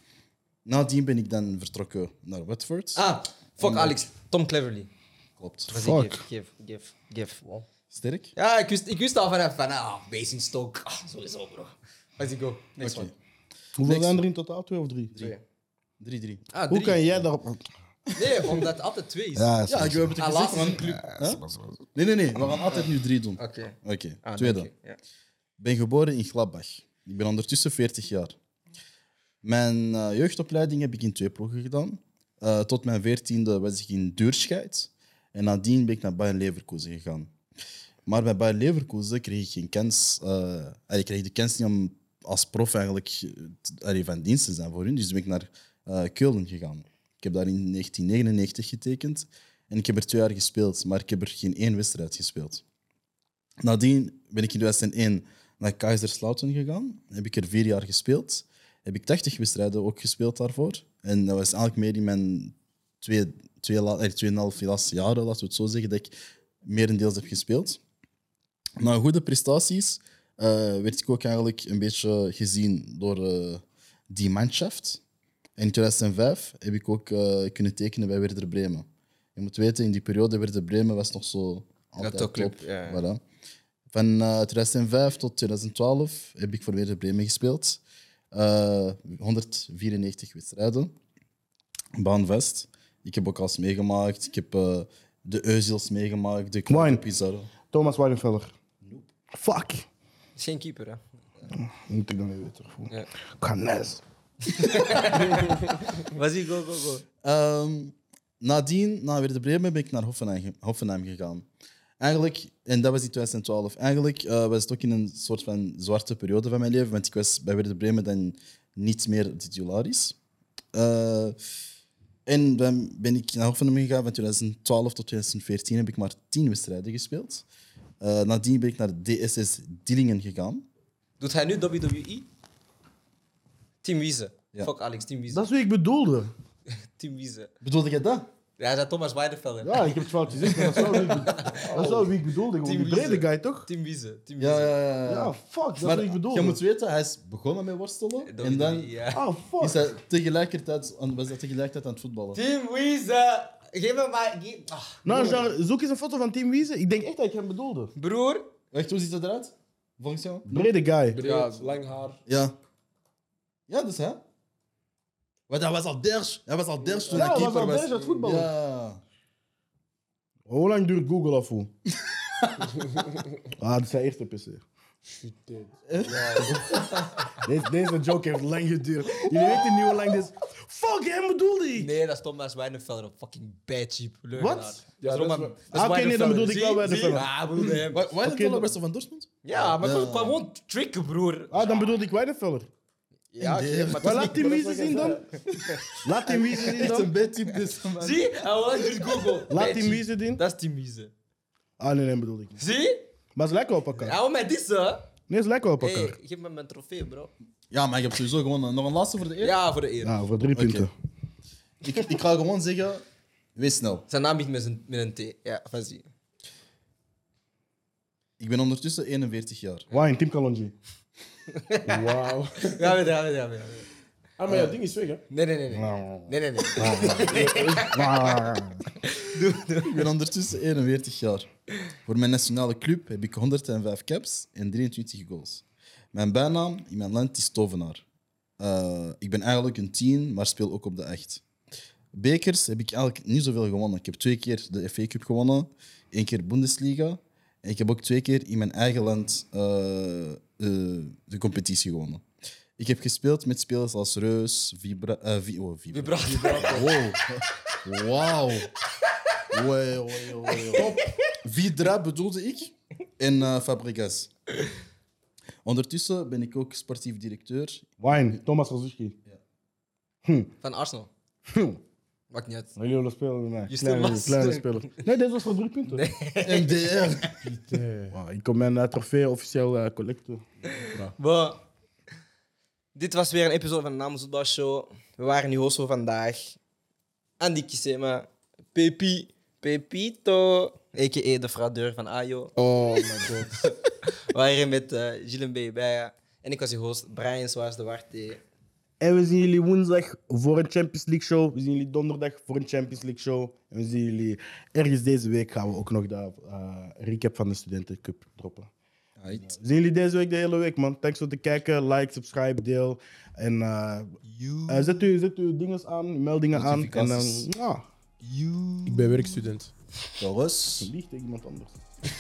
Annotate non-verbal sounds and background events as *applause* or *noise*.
Nadien ben ik dan vertrokken naar Watford. Ah, fuck Alex. Tom Cleverly. Klopt. Was Fuck. Ik give, give, give, give. Sterk. Ja, ik wist, ik wist al vanaf van, ah, Basingstoke. Ah, sowieso, bro. Let's go. Next Oké. one. Hoeveel Next. zijn er in totaal? Twee of drie? 3-3. Ah, Hoe drie. kan jij daarop... Nee, omdat het altijd twee is. Ja, Ja, ik heb het Ah, gezegd. laatste is een man. club. Nee, nee, nee. We gaan altijd nu drie doen. Oké. Ah, Oké, dank tweede. je. Ja. Ik ben geboren in Gladbach. Ik ben ondertussen 40 jaar. Mijn eh, jeugdopleiding heb ik in twee ploegen gedaan. Eh, tot mijn 14e was ik in Duurscheid. En nadien ben ik naar Bayern Leverkusen gegaan. Maar bij Bayern Leverkusen kreeg ik geen kans. eh, allee, ik kreeg de kans niet om als prof eigenlijk eh, t- allee, van dienst te zijn voor hun. Dus ben ik naar eh Keulen gegaan. Ik heb daar in 1999 getekend. En ik heb er twee jaar gespeeld, maar ik heb er geen één wedstrijd gespeeld. Nadien ben ik in 2001 naar Kaiserslautern gegaan. Heb ik er vier jaar gespeeld. Heb ik 80 wedstrijden ook gespeeld daarvoor. En dat was eigenlijk meer in mijn twee, twee, la- eh, tweeënhalf laatste jaren, laten we het zo zeggen, dat ik merendeels heb gespeeld. Na goede prestaties eh, werd ik ook eigenlijk een beetje gezien door eh, die manschaft. En in 2005 heb ik ook eh, kunnen tekenen bij Werder Bremen. Je moet weten, in die periode Werder Bremen was nog zo altijd topclub, top. ja. Voilà. Van eh, 2005 tot 2012 heb ik voor Werder Bremen gespeeld. Eh, 194 wedstrijden baanvest. Ik heb ook alles meegemaakt. Ik heb eh, de Euzels meegemaakt, de Club Wine. Pizarro. Thomas Weidenfeller. Fuck. Het is geen keeper, hè. Moet ik dan weer weten. Ja. Ja. Canes. Was go, go, go. Ehm, nadien, na Werder Bremen, ben ik naar Hoffenheim, ge- Hoffenheim gegaan. Eigenlijk, en dat was in 2012, eigenlijk eh, was het ook in een soort van zwarte periode van mijn leven, want ik was bij Werder Bremen dan niet meer titularis. Eh, en dan ben ik naar Hoffenheim gegaan. Van 2012 tot 2014 heb ik maar 10 wedstrijden gespeeld. Eh, nadien ben ik naar DSS Dillingen gegaan. Doet hij nu WWE? Team Wiese. Ja. Fuck Alex, Team Wiese. Dat is wie ik bedoelde. Team Wiese. Bedoelde je dat? Ja, dat Thomas Weidenfeller. Ja, ik heb het fout gezegd. maar Dat is wel wie ik bedoelde. Dat is wel wie ik bedoelde. Gewoon Team die brede Wiese. guy, toch? Team Wiese. Team Ja, Wiese. ja, ja. ja. Ja, fuck. Dat is maar wie ik je bedoelde. moet weten, hij is begonnen met worstelen. WWE, en dan ja. Ah, fuck. is hij tegelijkertijd, aan- was hij tegelijkertijd aan het voetballen. Team Wiese. Geef me maar... ge- Ah, Nou, Jean, zoek eens een foto van Team Wiese. Ik denk echt dat ik hem bedoelde. Broer. Echt, hoe ziet dat eruit? Volgens jou? Brede guy. Ja, lang haar. Ja. Ja, dus, dat is hij. Want hij was al ders. Hij was al ders toen Ja, hij hij was keeper al was. ders als voetballer. Ja. Hoe lang duurt Google af, hoe? ah, dat is zijn eerste PC. Deze, deze joke heeft lang geduurd. Jullie weten niet hoe lang dit is. dus Fuck, hem bedoelde ik. Nee, dat is Thomas Weidenfeller. Een fucking bad cheap. Wat? Ja, Ja, dat is dat wel- Ah, oké, nee, dan bedoelde ik wel Weidenfeller. Ja, Ah, broer. hem. Wa- Waarom Oké, okay, dan- best van Dortmund? *laughs* Ja, maar toch gewoon tricken, broer. Ah, dan bedoelde ik Weidenfeller. Ja, oké, maar Maar toch laat Team Wiese zien dan. Laat Team Wiese zien dan. bedtip dus. Ah, Zie? Hij was dus Google. Laat Team Wiese zien. Dat is Team Wiese. Ah, nee, nee, bedoelde ik niet. Zie? Maar ze lijken op elkaar. Hij wil mij dissen. Nee, ze lijken op Hey, elkaar. geef me mijn trofee, bro. Ja, maar ik heb sowieso gewoon nog een laatste voor de eer. Ja, voor de eer. Nou, voor drie punten. Ik, ik ga gewoon zeggen, wees snel. Zijn naam begint met, zijn- met een T. Ja, van zie. Ik ben ondertussen 41 jaar. Wine, Team Kalonji. Wauw. Ja, weet je, ja, weet je, ja, weet je. Ah, Eh. maar ja, ding is weg, hè? Nee, nee, nee. Nee, nee, nee. *laughs* nee. Ik ben ondertussen 41 jaar. Voor mijn nationale club heb ik 105 caps en 23 goals. Mijn bijnaam in mijn land is Tovenaar. Eh, ik ben eigenlijk een 10, maar speel ook op de 8. Bekers heb ik eigenlijk niet zoveel gewonnen. Ik heb twee keer de FA Cup gewonnen, één keer Bundesliga. En ik heb ook twee keer in mijn eigen land eh, eh, de competitie gewonnen. Ik heb gespeeld met spelers als Reus, Vibra... eh, Vi- oh, Vibra. Vibrator. Wow. Wauw. Wee, wee, wee, wee. Vidra bedoelde ik. en eh, Fabregas. Ondertussen ben ik ook sportief directeur. Wine, Thomas Rozuski. Van Arsenal. Maakt niet uit. Jullie willen spelen met mij. Je Kleine, stelt kleine maar- speler. Nee, dit was voor drie punten. MDR. Wow, ik kom mijn eh, trofee officieel eh, collecten. Maar, dit was weer een episode van de Namensvoetbal Show. We waren in Hoso vandaag. Andy Kisema, Pepi, Pepito, a.k.a. de fraudeur van Ajo. Oh my god. We waren hier met eh Gilles Mbebaya. En ik was je host, Brian Swaas de Warte. En we zien jullie woensdag voor een Champions League show. We zien jullie donderdag voor een Champions League show. En we zien jullie ergens deze week gaan we ook nog de eh, recap van de Studentencup droppen. *laughs* Right. We zien jullie deze week de hele week, man. Thanks voor het kijken. Like, subscribe, deel. En eh, eh, zet, u, zet uw dingen aan, meldingen aan. En dan Notificaties. ja, Ik ben werkstudent. Jongens. liegt tegen iemand anders.